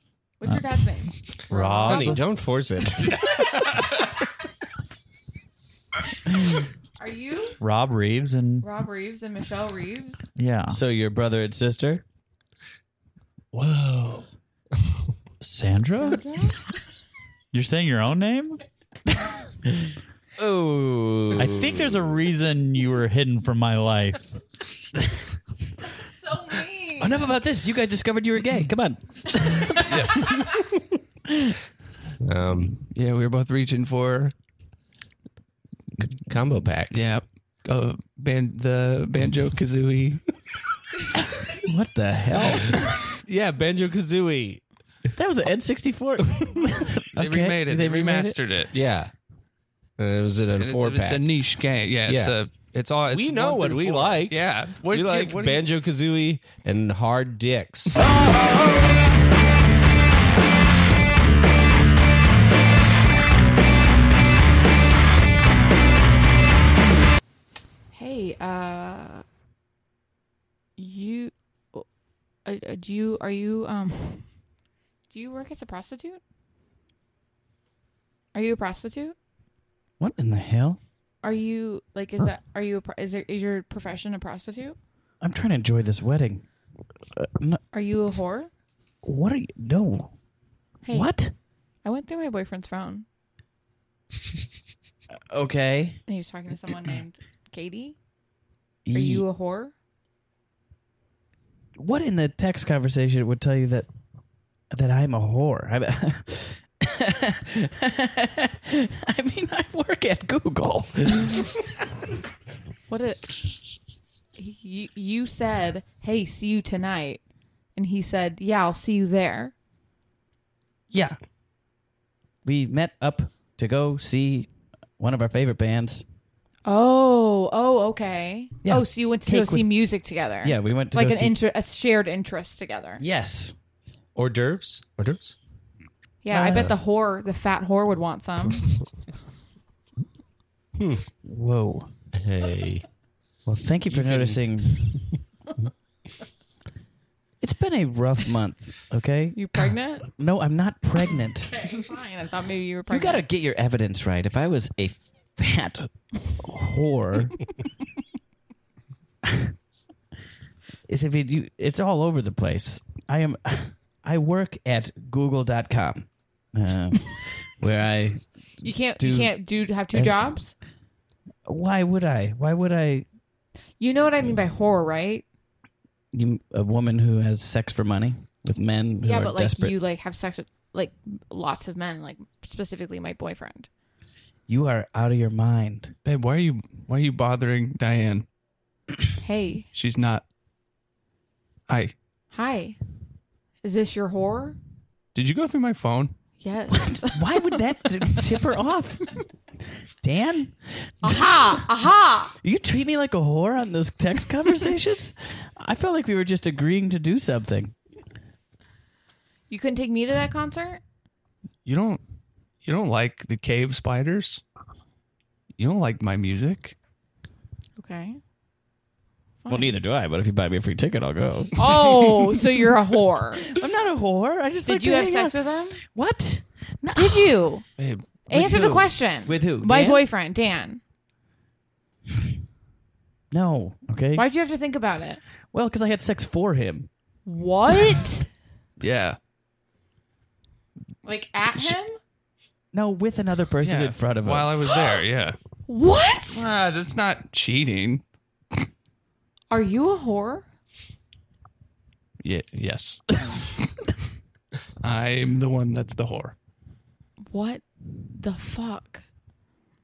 What's your dad's name? Rob. Honey, don't force it. Are you Rob Reeves and Rob Reeves and Michelle Reeves? yeah. so your brother and sister. Whoa. Sandra? You're saying your own name? Oh, I think there's a reason you were hidden from my life. So mean. Enough about this. You guys discovered you were gay. Come on. Um, Yeah, we were both reaching for. combo pack. Yeah. Uh, ban- the banjo kazooie. What the hell? Yeah, Banjo Kazooie. That was an N64. They remade it. They, remastered it. Yeah. Uh, it was in a And It's, four a, it's pack. a niche game. Yeah, it's Yeah. a. It's all. It's we know one what through we four. like. Yeah, we like what do you- Banjo Kazooie and hard dicks. Hey, uh, you, uh, uh, do you, are you, um, do you work as a prostitute? Are you a prostitute? What in the hell? Are you like is that are you a, pro- is there is your profession a prostitute? I'm trying to enjoy this wedding. Uh, no, Are you a whore? what are you? No. Hey, What? I went through my boyfriend's phone Okay. and he was talking to someone named Katie. Are you a whore? what in the text conversation would tell you that that I'm a whore? I mean, I, mean, I work at Google. What a you, you said, "Hey, see you tonight." And he said, "Yeah, I'll see you there." yeah. We met up to go see one of our favorite bands. Oh, oh, okay. Yeah. Oh, so you went to Cake go was- see music together. Yeah, we went to like go an see- inter- a shared interest together. Yeah, Yes. Hors d'oeuvres? Hors d'oeuvres? I Uh. bet the whore, the fat whore, would want some. Whoa. Hey. Well, thank you for noticing. it's been a rough month, okay? you pregnant? No, I'm not pregnant. okay, fine. I thought maybe you were You pregnant. gotta get your evidence right. If I was a fat whore, if if it, you, it's all over the place. I am. I work at Google.com, uh, where I. You can't. do- you can't do have two as- jobs. Why would I? Why would I? You know what I mean by whore, right? You, a woman who has sex for money with men who yeah, are but like desperate. you like have sex with like lots of men, like specifically my boyfriend. you are out of your mind. babe? Why are you? Why are you bothering Diane? Hey, She's not. Hi. hi. Is this your whore? Did you go through my phone? Yes. Why would that t- tip her off? Dan, aha! Aha! You treat me like a whore on those text conversations? I felt like we were just agreeing to do something. You couldn't take me to that concert? You don't. You don't like the cave spiders. You don't like my music. Okay. Well, neither do I, but if you buy me a free ticket, I'll go. Oh, so you're a whore. I'm not a whore. I just Did like you to have hang sex out. with him? What? No. Did you? Babe, Answer the question. With who? My Dan? boyfriend, Dan. No. Okay. Why'd you have to think about it? Well, because I had sex for him. What? yeah. like at him? No, with another person yeah. in front of him. While I was there, yeah. What? Ah, that's not cheating. Are you a whore? Yeah. Yes. I'm the one that's the whore. What the fuck?